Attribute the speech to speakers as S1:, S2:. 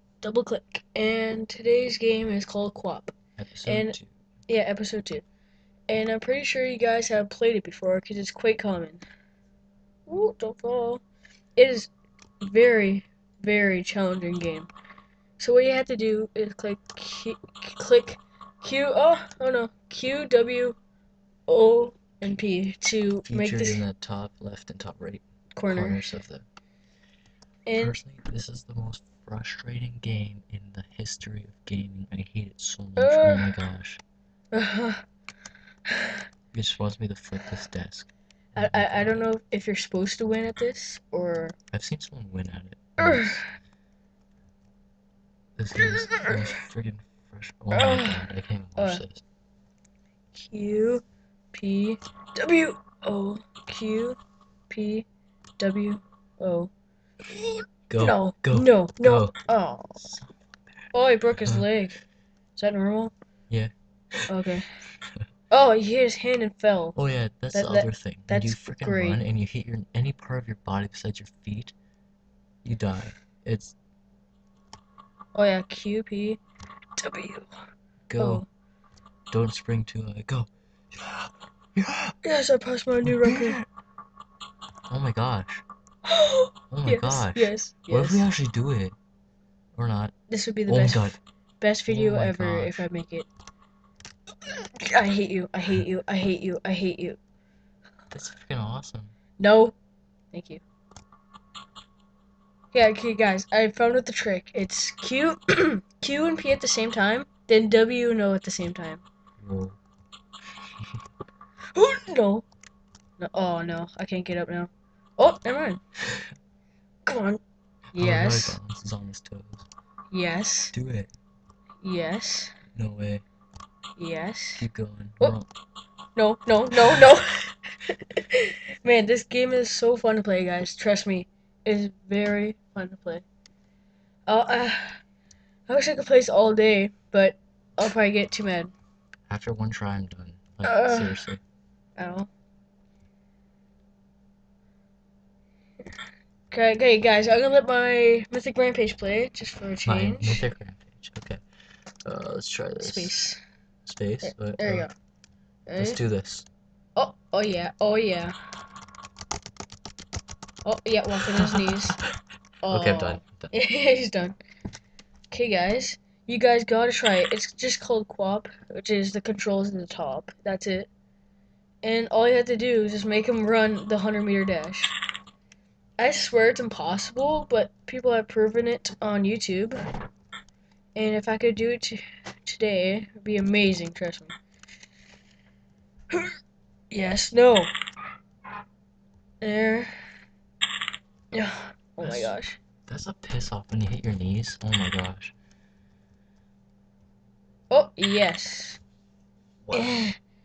S1: Double Click. And today's game is called QWOP.
S2: Episode
S1: And-
S2: two.
S1: Yeah, episode 2. And I'm pretty sure you guys have played it before because it's quite common. Ooh, don't fall. It is very, very challenging game. So what you have to do is click Q, click Q, oh, oh no, Q, W, O, and P to make
S2: Featured
S1: this
S2: in the top left and top right
S1: corner.
S2: corners of the.
S1: And
S2: Personally, this is the most frustrating game in the history of gaming. I hate it so much.
S1: Uh.
S2: oh my gosh.
S1: uh,
S2: It just wants me to flip this desk.
S1: I, I, I don't know if you're supposed to win at this or.
S2: I've seen someone win at it. This game is the most freaking frustrating. Oh my god, I can't even watch
S1: Uh.
S2: this.
S1: Q P W O Q P W O.
S2: Go.
S1: no,
S2: go,
S1: no, no.
S2: go.
S1: Oh, oh, he broke his
S2: Uh.
S1: leg. Is that normal?
S2: Yeah.
S1: Okay. Oh, he hit his hand and fell.
S2: Oh yeah, that's
S1: That-
S2: the
S1: that-
S2: other thing. When you freaking
S1: great.
S2: run and you hit your any part of your body besides your feet, you die. It's
S1: Oh yeah, Q P W.
S2: go.
S1: Oh.
S2: Don't spring too high. Go.
S1: Yes, I passed my new record.
S2: Oh my gosh. Oh my
S1: yes,
S2: gosh.
S1: yes,
S2: What if we actually do it? Or not?
S1: This would be the
S2: Oh my
S1: best
S2: god.
S1: best oh video
S2: my
S1: ever if I make it. I hate you. I hate you. I hate you. I hate you.
S2: That's freaking awesome.
S1: No. Thank you. Yeah, okay, guys. I found out the trick. It's Q, Q and P at the same time, then W and O at the same time.
S2: Whoa.
S1: Oh no. No. Oh no, I can't get up now. Oh, never mind. Come on. Yes.
S2: Oh, no, Bounce is on his toes.
S1: Yes.
S2: Do it.
S1: Yes.
S2: No way.
S1: Yes.
S2: Keep going.
S1: Oh.
S2: No.
S1: No, no, no, no. Man, this game is so fun to play, guys. Trust me, it's very fun to play. Uh, uh, I wish I could play this all day, but I'll probably get too mad.
S2: After one try, I'm done. Like,
S1: Uh.
S2: seriously.
S1: Ow. Okay, okay, guys, I'm gonna let my Mythic Rampage play just for a
S2: My
S1: change.
S2: mythic rampage. Okay. Uh, let's try this.
S1: Space.
S2: Space.
S1: There,
S2: Wait,
S1: there you go.
S2: Let's do this.
S1: Oh, oh yeah, oh yeah. Oh yeah, walking his knees.
S2: Okay, I'm
S1: Oh.
S2: done. I'm done.
S1: He's done. Okay, guys, you guys gotta try it. It's just called QWOP, which is the controls in the top. That's it. And all you have to do is just make him run the 100 meter dash. I swear it's impossible, but people have proven it on YouTube. And if I could do it t- today, it'd be amazing, trust me. yes, no. There. Yeah. Oh my gosh.
S2: That's a piss off when you hit your knees. Oh my gosh.
S1: Oh, yes.
S2: Wow.